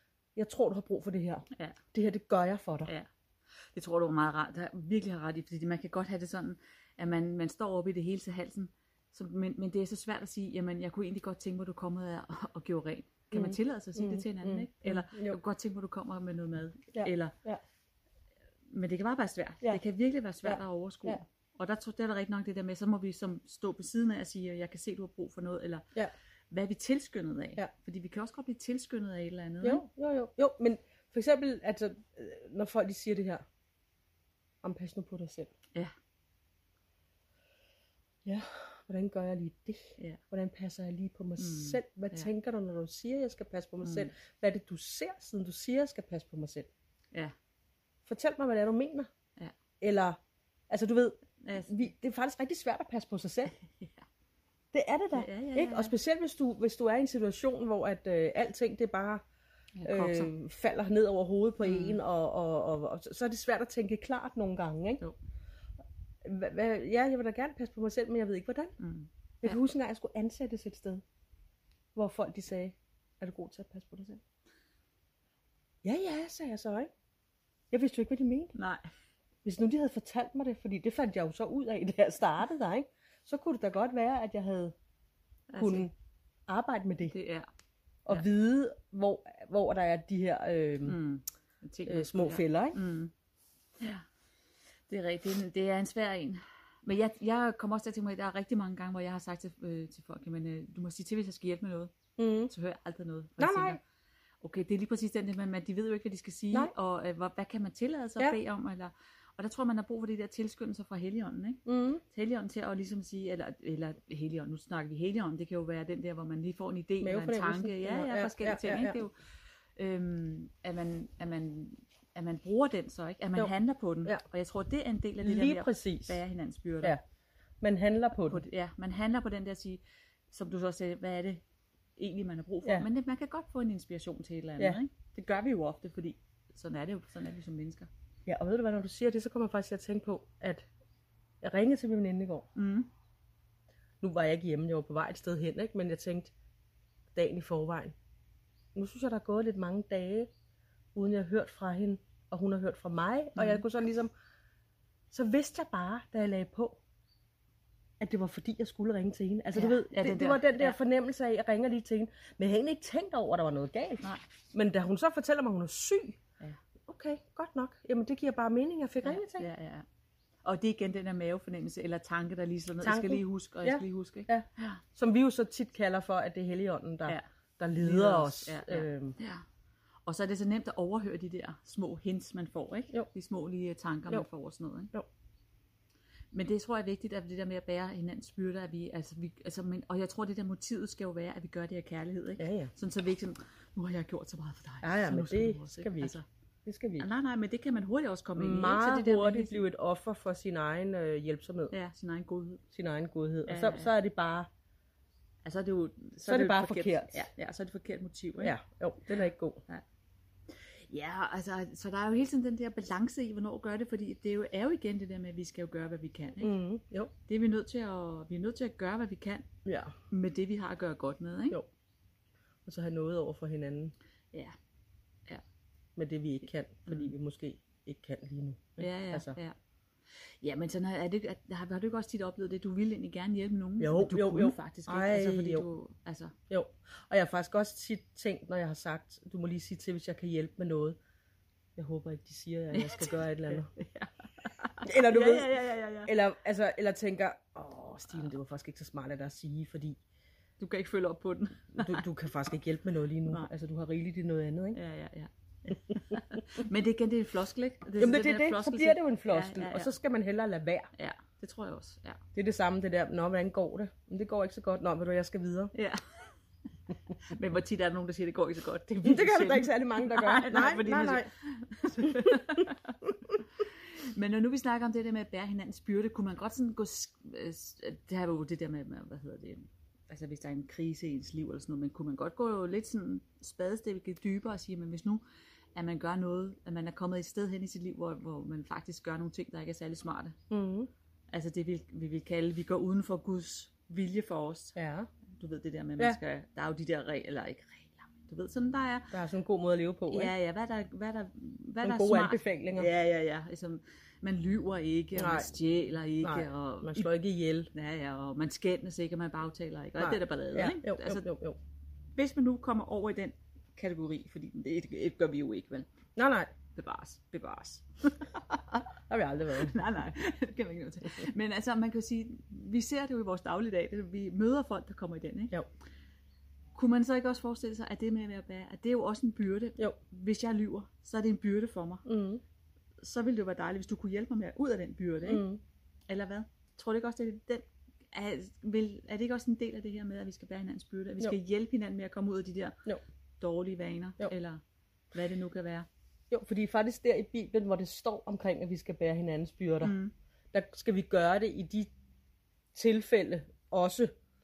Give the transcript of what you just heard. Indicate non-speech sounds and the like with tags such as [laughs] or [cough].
jeg tror, du har brug for det her. Ja. Det her, det gør jeg for dig. Ja. Det tror du var meget rart. Der virkelig har ret i, fordi man kan godt have det sådan, at man, man står oppe i det hele til halsen. Så, men, men det er så svært at sige, jamen jeg kunne egentlig godt tænke mig, at du kom her og, og gjorde rent. Kan man Mm. tillade sig at sige Mm, det til hinanden, mm, ikke? Eller mm, jo. jeg kunne godt tænke mig, at du kommer med noget mad. Ja, Eller, ja. Men det kan bare være svært. Ja. Det kan virkelig være svært Ja, at overskue. ja. Og der tror det er der rigtig nok det der med, så må vi som stå på siden af og sige, jeg kan se, du har brug for noget, eller Ja. hvad er vi tilskyndet af? Ja. Fordi vi kan også godt blive tilskyndet af et eller andet. Jo, jo, jo. Jo, men for eksempel, altså, øh, når folk de siger det her, om pas nu på dig selv. Ja. Ja, hvordan gør jeg lige det? Ja. Hvordan passer jeg lige på mig Mm, mm, selv? Hvad ja. ja. tænker du, når du siger, jeg skal passe på mig mm. Mm. selv? Hvad er det, du ser, siden du siger, jeg skal passe på mig selv? Ja. Fortæl mig, hvad det er, du mener. Ja. Eller, altså du ved, Ikke? Altså, vi, det er faktisk rigtig svært at passe på sig [laughs] selv. Det er det da. Ja, ja, ja, ikke? ja. Og specielt hvis du, hvis du er i en situation, hvor at øh, alting det bare ja, kropser. øh, falder ned over hovedet på mm. Mm. en, og, og, og, og så- så er det svært at tænke klart nogle gange. Ikke? Jo. Hva, hva, ja, jeg vil da gerne passe på mig selv, men jeg ved ikke hvordan. Mm. Jeg kan Ja. huske engang, jeg skulle ansættes et sted, hvor folk de sagde, er du god til at passe på dig selv? Ja, ja, sagde jeg så, ikke? Jeg vidste jo ikke, hvad de mente. Nej. Hvis nu de havde fortalt mig det, fordi det fandt jeg jo så ud af, [laughs] da jeg startede der, ikke? Så kunne det da godt være, at jeg havde Altså, kunne arbejde med det, Det er og ja. vide, hvor, hvor der er de her øh, mm. mm, ting, øh, små fælder, ikke? Mm. Ja, det er rigtigt. Det er en- Det er en svær en. Men jeg, jeg kommer også til at tænke mig, at der er rigtig mange gange, hvor jeg har sagt til, øh, til folk, jamen, øh, du må sige til, hvis jeg skal hjælpe med noget. Mm. Så hører jeg aldrig noget. Og Nej, jeg nej. Okay, det er lige præcis den der, men de ved jo ikke, hvad de skal sige, Nej. og øh, hvor, hvad kan man tillade sig ja. Ja. at bede om, eller... Og der tror jeg, man har brug for det der tilskyndelse fra Helligånden, ikke? Mm. Helligånden til at ligesom sige, eller, eller Helligånden, nu snakker vi Helligånden, det kan jo være den der, hvor man lige får en idé eller en Mavefornemmelsen. tanke, ja, ja, Ja, ja forskellige ja, ja, ja, ting, ja, ja. ja. ikke? Det er jo, øhm, at, man, at, man, at man bruger den så, ikke? At man Jo. jo. handler på den, Ja. ja. og jeg tror, det er en del af det Lige der med præcis. at bære hinandens byrder. Ja, Man handler på På det. det- ja, man handler på den der at sige, som du så også sagde, hvad er det egentlig, man har brug for? Ja. Ja. Men det, man kan godt få en inspiration til et eller andet, Ja. ja. ikke? Det gør vi jo ofte, fordi sådan er det jo, sådan er vi som mennesker. Ja, og ved du hvad, når du siger det, så kommer jeg faktisk til at tænke på, at jeg ringede til min veninde i går. Mm. Nu var jeg ikke hjemme, jeg var på vej et sted hen, ikke? men jeg tænkte dagen i forvejen. Nu synes jeg, der er gået lidt mange dage, uden jeg har hørt fra hende, og hun har hørt fra mig, mm. og jeg kunne sådan ligesom... Så vidste jeg bare, da jeg lagde på, at det var fordi, jeg skulle ringe til hende. Altså ja, Ja, du ved, ja, det, den det, det der- var den der ja. ja. fornemmelse af, at jeg ringer lige til hende. Men jeg havde egentlig ikke tænkt over, at der var noget galt. Nej. Men da hun så fortæller mig, at hun er syg, Ja. okay, godt nok. Jamen det giver bare mening, jeg fik ja, ringet til. ja, ja, ja. Og det er igen den der mavefornemmelse, eller tanke, der lige slår ned. Jeg Tanken. skal lige huske, og jeg Ja. skal lige huske. Ikke? Ja. Som vi jo så tit kalder for, at det er Helligånden, der, ja. Ja. der leder os. Ja, ja. Øhm, Ja. Og så er det så nemt at overhøre de der små hints, man får, ikke? Jo. De små lige øh, tanker, Jo. man får og sådan noget, ikke? Jo. Men det tror jeg er vigtigt, at det der med at bære hinandens byrder, at vi, altså vi, altså, men, og jeg tror, det der motivet skal jo være, at vi gør det af kærlighed, ikke? ja, ja. Sådan så vi ikke sådan, nu har jeg gjort så meget for dig. Ja, ja, så men nu det du også, skal vi ikke. Altså, Det skal vi nej, nej, men det kan man hurtigt også komme ind i. ikke? Mm, meget det der med hurtigt hele tiden- blive et offer for sin egen øh, hjælpsomhed, ja. Ja, sin egen godhed. sin egen godhed. Og Ja, så, ja, ja. så er det bare, Altså, så er det jo, Så er det jo bare et forkert. Ja, ja, så er det et forkert motiv, ikke? ja, jo, den er ikke god. Ja, altså, så der er jo hele tiden den der balance i, hvornår gør det, fordi det er jo, er jo igen det der med, at vi skal jo gøre, hvad vi kan. Ikke? Mm. Mm, jo, Det er vi nødt til at, vi er nødt til at gøre, hvad vi kan ja. med det, vi har at gøre godt med. Ikke? Jo. Og så have noget over for hinanden Ja, med det, vi ikke kan, fordi vi måske ikke kan lige nu. ikke? Mm. ja, ja, altså, ja. Ja, men sådan har, er det, er- har, har du ikke også tit oplevet det? Du ville egentlig gerne hjælpe nogen, Jo, men du jo, kunne jo. faktisk ikke. Ej, altså, fordi jo. du, altså, Jo, og jeg har faktisk også tit tænkt, når jeg har sagt, du må lige sige til, hvis jeg kan hjælpe med noget. Jeg håber ikke, de siger, at jeg skal gøre et eller [laughs] andet. Eller du ja, ved, ja, ja, ja, ja, ja. Eller, altså, eller tænker, åh, Stine, det var faktisk ikke så smart af dig at sige, fordi Du kan ikke følge op på den. du, du kan faktisk ikke hjælpe med noget lige nu. Nej. Altså, du har rigeligt i noget andet, ikke? Ja, ja, ja. [laughs] men det er igen, det er en floskel, ikke? Det er Jamen, sådan det, det, den det, her det. Så floskel, bliver det jo som- en floskel, Ja, ja, ja. og så skal man hellere lade være. Ja, det tror jeg også, ja. Det er det samme, det der, nå, hvordan går det? Men det går ikke så godt. Nå, ved du, jeg skal videre. ja. [laughs] men hvor tit er der nogen, der siger, at det går ikke så godt? Det, er Men det virkelig gør der da sjældent. ikke særlig mange, [laughs] der gør. Nej, nej, fordi nej, det er nej. Men når nu vi snakker om det der med at bære hinandens byrde, kunne man godt sådan gå... sk- øh, s- Det her var jo det der med, med, hvad hedder det, altså hvis der er en krise i ens liv eller sådan noget, men kunne man godt gå lidt sådan spadestikket dybere og sige, men hvis nu at man gør noget, at man er kommet et sted hen i sit liv, hvor, hvor man faktisk gør nogle ting, der ikke er særlig smarte. Mm-hmm. Altså det vi, vi vil kalde, vi går uden for Guds vilje for os. Ja, Du ved det der med, at Ja. man skal, der er jo de der regler, eller ikke regler, men du ved sådan der er. der er sådan en god måde at leve på, ikke? Ja, ja, hvad der, hvad der, hvad der Nogle er gode smart. anbefalinger. Ja, ja, ja. Altså, man lyver ikke, og Nej. man stjæler ikke, Nej, og man slår ikke ihjel. Ja, ja, og man skændes ikke, og man bagtaler ikke, og Nej. alt det der ballade, Ja, ikke? jo, altså, jo, jo, jo. hvis man nu kommer over i den kategori, fordi det, det gør vi jo ikke, vel? Nej, nej, Bevares, bevares. [laughs] der har vi aldrig været. nej, nej, [laughs] det kan man ikke nå til. Men altså, man kan jo sige, vi ser det jo i vores dagligdag, det er, vi møder folk, der kommer i den, ikke? Jo. Kunne man så ikke også forestille sig, at det med at være bære, at det er jo også en byrde? Jo. Hvis jeg lyver, så er det en byrde for mig. Mm. så ville det jo være dejligt, hvis du kunne hjælpe mig med at ud af den byrde, ikke? Mm. Mm. Eller hvad? Tror du ikke også, det er den... Er, vil, er det ikke også en del af det her med, at vi skal bære hinandens byrde? At vi Jo. skal hjælpe hinanden med at komme ud af de der Jo. dårlige vaner? Jo. Eller hvad det nu kan være? Jo, fordi faktisk der i Bibelen, hvor det står omkring, at vi skal bære hinandens byrder, mm. Mm. der skal vi gøre det i de tilfælde også,